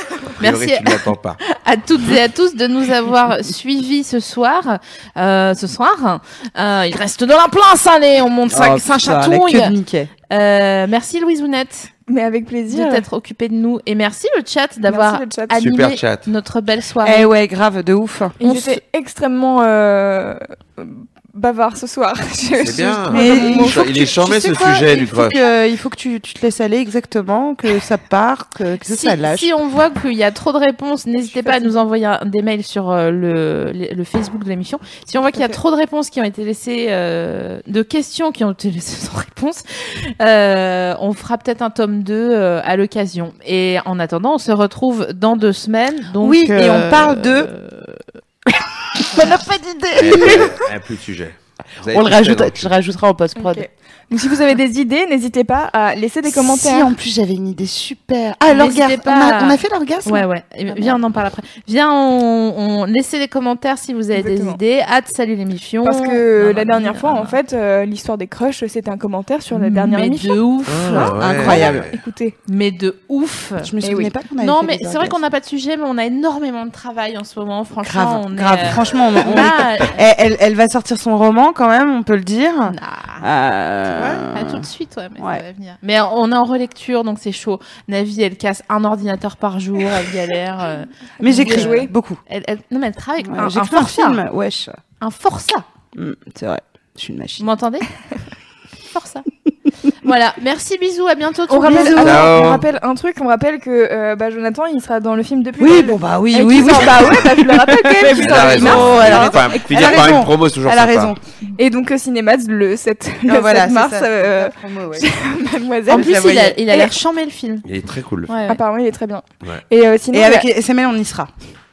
A priori, Merci. Tu ne l'attends pas. à toutes et à tous de nous avoir suivis ce soir. Euh, ce soir, Euh, il reste de la place, allez, on Ah, monte Oh, ça, bah, putain, Saint-Chatouille. la queue de Mickey. Euh, merci Louise Ounette Mais avec plaisir. d'être occupée de nous et merci le chat d'avoir euh. Merci le chat. animé Super chat. notre belle Eh soirée. ouais, grave, de ouf. Ils on se- étaient extrêmement euh, bavards ce soir. Je- je- C'est bien. je- Mais Bon, il faut il que est tu- charmé, tu sais ce quoi sujet, il du faut, crush. que, euh, il faut que tu, tu te laisses aller exactement, que ça part, que, que Si, ça Eh, lâche. si on voit qu'il y a trop de réponses, n'hésitez suis pas à fatiguée. nous envoyer un- des mails sur euh, le, le, le Facebook de l'émission. Si on voit qu'il y a Tout à fait. trop de réponses qui ont été laissées, euh, de questions qui ont été laissées sans réponse, euh, on fera peut-être un tome 2 euh, à l'occasion. Et en attendant, on se retrouve dans deux semaines. Donc, Oui, et euh, on parle de- on n'a pas Eh, d'idée. eh, eh, plus de sujet. Vous avez On le tout fait rajoute, dans le je rajouterai en post-prod. ok. Donc, si vous avez des idées, n'hésitez pas à laisser des commentaires. Si, en plus, j'avais une idée super. Ah, N'hésitez l'orgasme. On, pas a- à- on a fait l'orgasme. Ouais, ouais. Ah, bah. Et Viens, on en parle après. Viens, on, on laissez des commentaires si vous avez Exactement. des idées. Hâte, salut l'émission. Parce que Nanana, la dernière fois, en nanana. fait, euh, l'histoire des crushs, c'était un commentaire sur la dernière Mais émission. de ouf. Ah, ouais. Incroyable. Écoutez, Mais de ouf. Je me Eh souvenais oui. pas qu'on avait non, fait mais des c'est vrai qu'on orgasmes. n'a pas de sujet, mais on a énormément de travail en ce moment. Franchement, Grave, on grave. est. Franchement, on- on- Là, Eh, elle, elle va sortir son roman quand même, on peut le dire. nah. Euh, Pas tout de suite, ouais, mais ça Ouais. va venir. Mais on est en relecture, donc c'est chaud. Navi, elle casse un ordinateur par jour, elle galère. euh, Mais Bien j'écris joué. beaucoup. Elle, elle- Non, mais elle travaille. Ouais, un, un J'écris un forçat. film, wesh. Un forçat. Hmm, c'est vrai, je suis une Vous machine. m'entendez Forçat. voilà. Merci, bisous, à bientôt. tout on le monde. rappelle, Bisous. alors, on Ciao. rappelle un truc, on rappelle que euh, bah, Jonathan, il sera dans le film depuis. Oui, bon bah oui, Et oui, qui oui. sort- bah ouais, bah, je le rappelle quand même, qui Elle sort a le raison. mars. elle a Enfin, finir elle a par raison. une promo, c'est toujours Elle a sympa. raison. Et donc au cinéma le 7, le Ah, voilà, 7 c'est mars, ça, c'est euh, la promo, ouais. mademoiselle. En plus, la il a, voyais. il a l'air chambé le film. Il est très cool. Ouais, ouais. Apparemment, il est très bien. Ouais. Et, euh, sinon, Et il y a- avec les SML, on y sera.